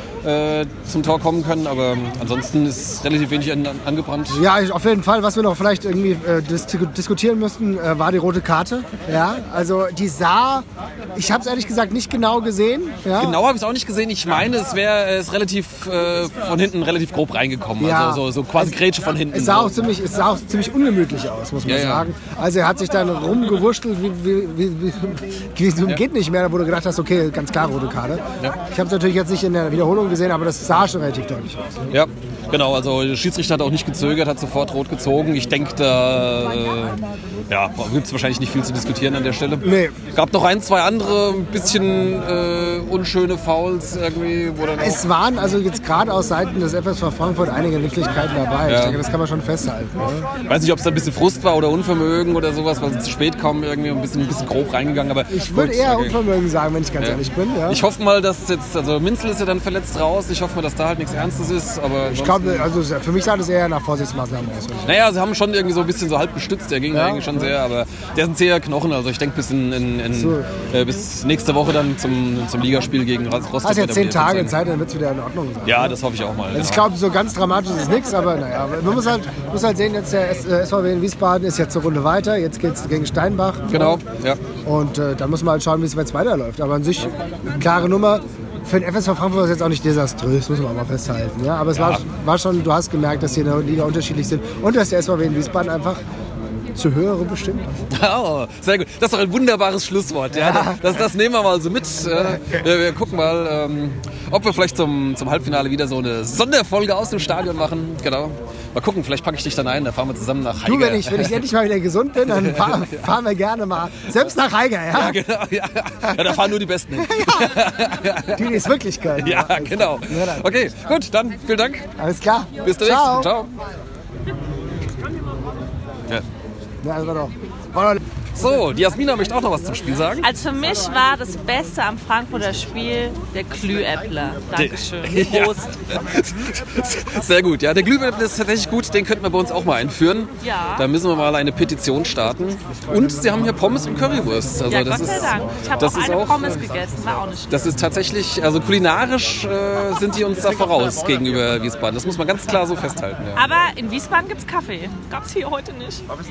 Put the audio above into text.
äh, zum Tor kommen können, aber ansonsten ist relativ wenig an, angebrannt. Ja, auf jeden Fall. Was wir noch vielleicht irgendwie äh, dis diskutieren müssten, äh, war die rote Karte. Ja, also die sah, ich habe es ehrlich gesagt nicht genau gesehen. Ja. Genau habe ich es auch nicht gesehen. Ich meine, es wäre es ist relativ äh, von hinten relativ grob reingekommen. Ja. Also so, so quasi Grätsche von hinten. Es sah, auch ziemlich, es sah auch ziemlich ungemütlich aus, muss man Ja, sagen. Also er hat sich dann rumgewurschtelt, wie, wie, wie, wie, geht nicht mehr, wo du gedacht hast, okay, ganz klar rote Karte. Ich habe es natürlich jetzt nicht in der Wiederholung gesehen, aber das sah schon relativ deutlich aus. Ja, genau. Also der Schiedsrichter hat auch nicht gezögert, hat sofort rot gezogen. Ich denke, da äh, ja, gibt es wahrscheinlich nicht viel zu diskutieren an der Stelle. Nee. Gab noch ein, zwei andere ein bisschen äh, unschöne Fouls irgendwie, wo dann auch Es waren also jetzt gerade aus Seiten des FSV Frankfurt einige Nicklichkeiten dabei. Ich Ja. denke, das kann man schon festhalten. Ne? Ich weiß nicht, ob es da ein bisschen Frust war oder Unvermögen oder sowas, weil sie zu spät kommen, irgendwie ein bisschen, ein bisschen grob reingegangen. Aber Ich würde eher okay. Unvermögen sagen, wenn ich ganz Ja. ehrlich bin. Ja. Ich hoffe mal, dass jetzt, also Minzel ist ja dann verletzt raus. Ich hoffe mal, dass da halt nichts Ernstes ist. Aber Ich glaube, also für mich sah das eher nach Vorsichtsmaßnahmen aus. Naja, sie haben schon irgendwie so ein bisschen so halb gestützt, der ging Ja. eigentlich schon sehr, aber der sind sehr Knochen. Also ich denke bis, in, in, in, So. äh, bis nächste Woche dann zum, zum Ligaspiel gegen Ros- Rostock. Hast jetzt er zehn Tage. Zeit, dann wird es wieder in Ordnung sein. Ja, das hoffe ich auch mal. Also ich glaube, so ganz dramatisch ist es nichts, aber naja, man muss halt, muss halt sehen, jetzt der S- äh, SVW in Wiesbaden ist jetzt eine Runde weiter, jetzt geht es gegen Steinbach. Genau, ja. Und äh, dann muss man halt schauen, wie es jetzt weiterläuft. Aber an sich, klare Nummer. Für den FSV Frankfurt war es jetzt auch nicht desaströs, muss man auch mal festhalten. Ja, aber es war, war schon, du hast gemerkt, dass die in der Liga unterschiedlich sind und dass der SVW in Wiesbaden einfach zu höherem bestimmt. Oh, sehr gut. Das ist doch ein wunderbares Schlusswort. Ja. Das, das nehmen wir mal so mit. Äh, Wir, wir gucken mal, ähm, ob wir vielleicht zum, zum Halbfinale wieder so eine Sonderfolge aus dem Stadion machen. Genau. Mal gucken, vielleicht packe ich dich dann ein, dann fahren wir zusammen nach Haiger. Du, wenn ich, wenn ich endlich mal wieder gesund bin, dann fahr, fahren wir gerne mal. Selbst nach Haiger, ja? Ja, genau. Ja. ja, da fahren nur die Besten hin. Die, die es wirklich können. Ja, genau. Ja, dann. Okay, gut, dann vielen Dank. Alles klar. Bis zum Ciao. Ciao. Ja. Ja, das war doch. War doch So, die Jasmina möchte auch noch was zum Spiel sagen. Also für mich war das Beste am Frankfurter Spiel der Glühäppler. Dankeschön. Ja. Prost. Sehr gut, ja. Der Glühwein ist tatsächlich gut, den könnten wir bei uns auch mal einführen. Ja. Da müssen wir mal eine Petition starten. Und sie haben hier Pommes und Currywurst. Also Ja, das Gott sei ist, Dank. Ich habe auch eine auch, Pommes gegessen, war auch nicht. Das ist tatsächlich, also kulinarisch äh, sind die uns da voraus gegenüber Wiesbaden. Das muss man ganz klar so festhalten. Ja. Aber in Wiesbaden gibt es Kaffee. Gab es hier heute nicht.